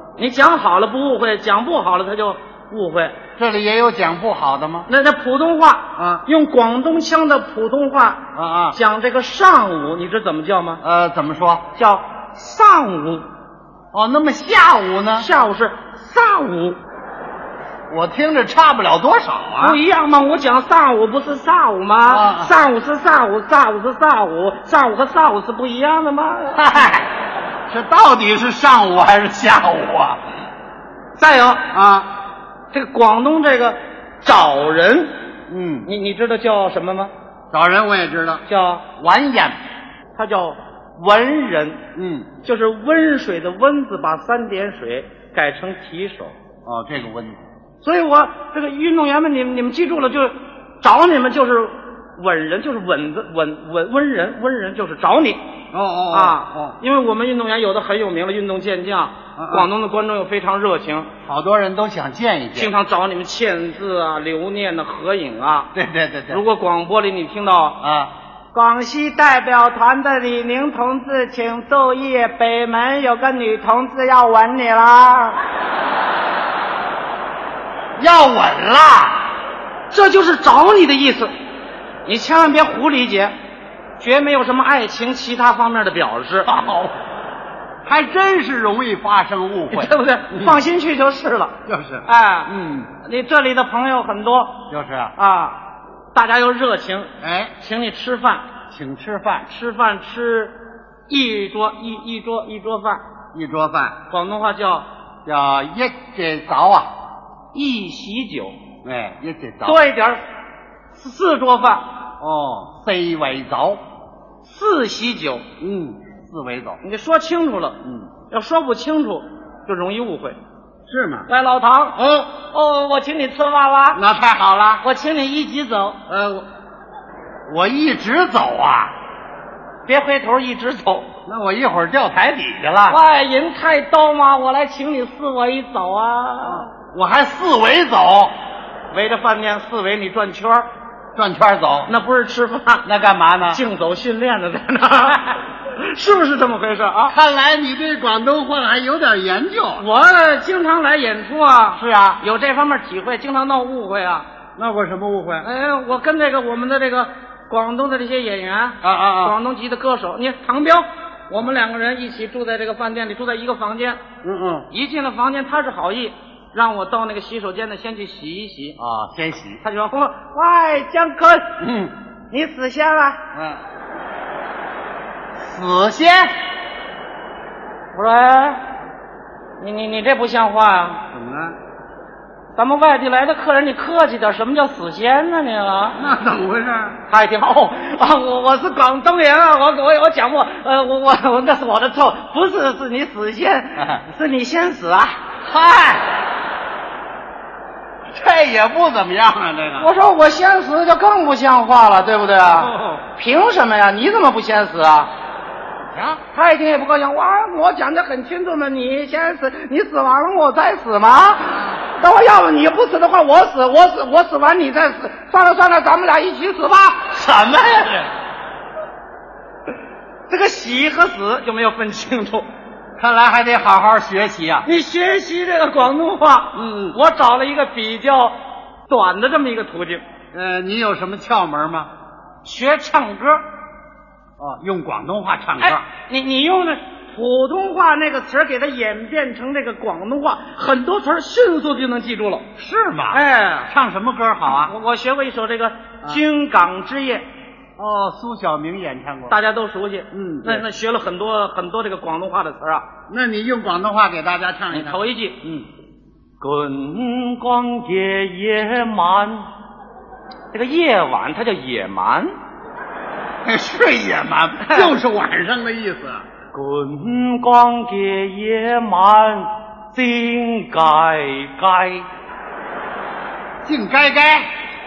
你讲好了不误会，讲不好了他就误会。这里也有讲不好的吗？那那普通话啊用广东腔的普通话啊啊，讲这个上午，你知怎么叫吗？呃，怎么说？叫上午。哦，那么下午呢？下午是萨午，我听着差不了多少啊不。一样吗？我讲萨午不是萨午吗？啊萨午是萨午，萨午是萨午，萨午和萨午是不一样的吗？嗨，这到底是上午还是下午啊？再有啊，这个广东这个找人，嗯，你你知道叫什么吗？找人我也知道，叫晚宴。他叫文人，嗯，就是温水的温字，把三点水改成提手。哦，这个温度。所以我这个运动员们，你们你们记住了，就是找你们就是稳人，就是稳字稳稳温人，温人就是找你哦哦啊。哦，因为我们运动员有的很有名的运动健将，啊广东的观众又非常热情，好多人都想见一见。经常找你们签字啊、留念呐、合影啊。对对对对。如果广播里你听到啊，广西代表团的李宁同志，请注意，北门有个女同志要吻你啦，要稳啦。这就是找你的意思，你千万别胡理解，绝没有什么爱情其他方面的表 示，好，还真是容易发生误会，嗯对不对？放心去就是了。就是，哎，嗯，你这里的朋友很多就是啊，啊，大家又热情，哎，请你吃饭，请吃饭，吃饭吃一桌一一桌一桌饭，一桌饭广东话叫叫一这早啊，一席酒，哎，一这早，多一点儿四四桌饭，哦，四围早，四席酒，嗯，四围早，你得说清楚了，嗯，要说不清楚就容易误会。是吗？来，老嗯唐，哦，哦，我请你吃饭啦，那太好了，我请你一起走，呃，我我一直走啊，别回头，一直走。那我一会儿掉台底下了，喂，人太多吗？我来请你四围走啊！我还四围走，围着饭店四围你转圈儿转圈走， 那不是吃饭，那干嘛呢？竞走训练呢，在那儿， 是不是这么回事啊？看来你对广东话还有点研究。我经常来演出啊，是啊，有这方面体会，经常闹误会啊。闹过什么误会？啊哎，我跟这个我们的这个广东的这些演员，啊啊！广东籍的歌手，你看唐彪，我们两个人一起住在这个饭店里，住在一个房间。嗯嗯。一进了房间，他是好意，让我到那个洗手间呢，先去洗一洗。啊，先洗。他就说：“喂，江坤，嗯你死先了。嗯。死先。”我说哎：“你你你这不像话啊！怎么了？咱们外地来的客人，你客气点，什么叫死先呢？你啊？” 那怎么回事？他一听哦啊，我我是广东人啊，我我我讲过，呃，我我我那是我的错，不是是你死先，哎是你先死啊！嗨， 这也不怎么样啊，这个。我说我先死就更不像话了，对不对 啊？哦，凭什么呀？你怎么不先死啊？行，他一听也不高兴，哇！我讲的很清楚嘛，你先死，你死完了我再死吗？那我要不你不死的话，我死，我死，我死完你再死，算了算了，咱们俩一起死吧。什么呀这个喜和死就没有分清楚。这？看来还得好好学习啊。你学习这个广东话，嗯我找了一个比较短的这么一个途径，呃，你有什么窍门吗？学唱歌。哦，用广东话唱歌。哎，你你用那普通话那个词儿给它演变成这个广东话，很多词儿迅速就能记住了。是吗？，哎，唱什么歌好啊？我我学过一首这个《军港之夜》，哦，苏小明演唱过。大家都熟悉。哦嗯那对那学了很多很多这个广东话的词儿啊。那你用广东话给大家唱你一唱。头一句，嗯，滚光夜夜蛮，这个夜晚它叫野蛮。是野哎蛮，就是晚上的意思。滚光夜夜蛮，静街街，静该该。